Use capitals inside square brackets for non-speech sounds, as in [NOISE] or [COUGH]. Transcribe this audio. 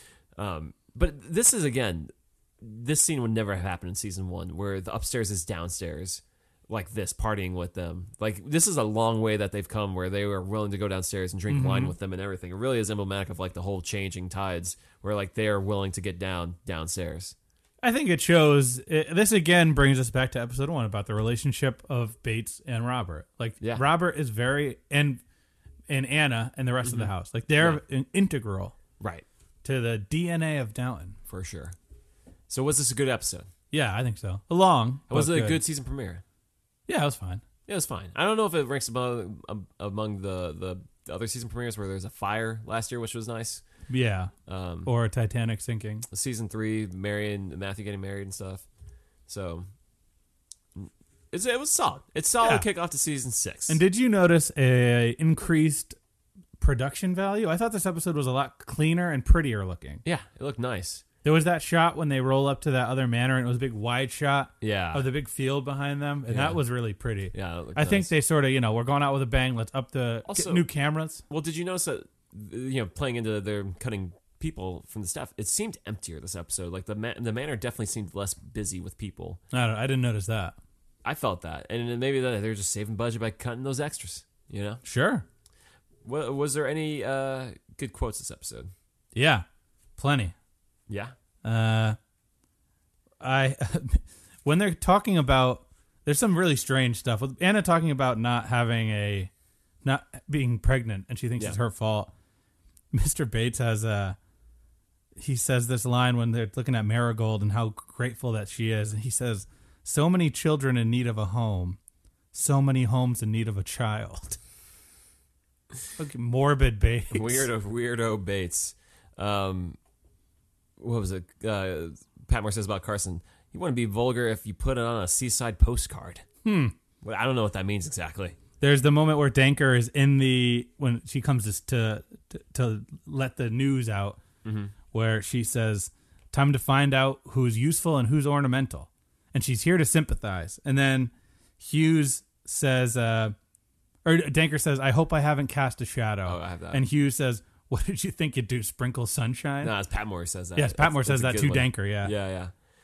Um, but this is again, this scene would never have happened in season one, where the upstairs is downstairs, like this, partying with them. Like this is a long way that they've come, where they were willing to go downstairs and drink Mm-hmm. wine with them and everything. It really is emblematic of like the whole changing tides, where like they are willing to get down downstairs. I think it shows. It, this again brings us back to episode one about the relationship of Bates and Robert. Like Yeah. Robert is very and and Anna and the rest Mm-hmm. of the house. Like they're in- integral Right, to the DNA of Downton. for sure. So was this a good episode? Yeah, I think so. Long Was but it a good season premiere? Yeah, it was fine. It was fine. I don't know if it ranks among among the the the other season premieres where there's a fire last year, which was nice. Yeah. Um, Or a Titanic sinking. season three, Mary and Matthew getting married and stuff. So mm, it's, it was solid. It's solid Yeah. kickoff to season six. And did you notice a increased production value? I thought this episode was a lot cleaner and prettier looking. yeah, it looked nice. There was that shot when they roll up to that other manor and it was a big wide shot Yeah, of the big field behind them and Yeah. that was really pretty. yeah. It looked I think nice. they sort of, you know, we're going out with a bang, let's up the get Also- new cameras. Well, did you notice that you know playing into their cutting people from the staff? It seemed emptier this episode. Like the ma- the manor definitely seemed less busy with people. I don't I didn't notice that. I felt that, and then maybe that they're just saving budget by cutting those extras. You know, Sure. Wa- was there any uh, good quotes this episode? Yeah. Plenty. Yeah, Uh, I [LAUGHS] when they're talking about there's some really strange stuff with Anna talking about not having a not being pregnant and she thinks Yeah. it's her fault. Mr. Bates has a he says this line when they're looking at Marigold and how grateful that she is and he says so many children in need of a home, so many homes in need of a child. [LAUGHS] Look, morbid Bates. weirdo weirdo Bates. Um, what was it? Uh, Pat Moore says about Carson. You want to be vulgar if you put it on a seaside postcard. Hmm. Well, I don't know what that means exactly. There's the moment where Danker is in the when she comes to to, to, let the news out, Mm-hmm. where she says, "Time to find out who's useful and who's ornamental," and she's here to sympathize. And then Hughes says, uh, or Danker says, "I hope I haven't cast a shadow." Oh, I have that. And Hughes says, "What did you think you'd do? Sprinkle sunshine?" No, it's Pat Moore says that. Yes, Pat Moore That's- says that's a that good to one. Danker, yeah. yeah,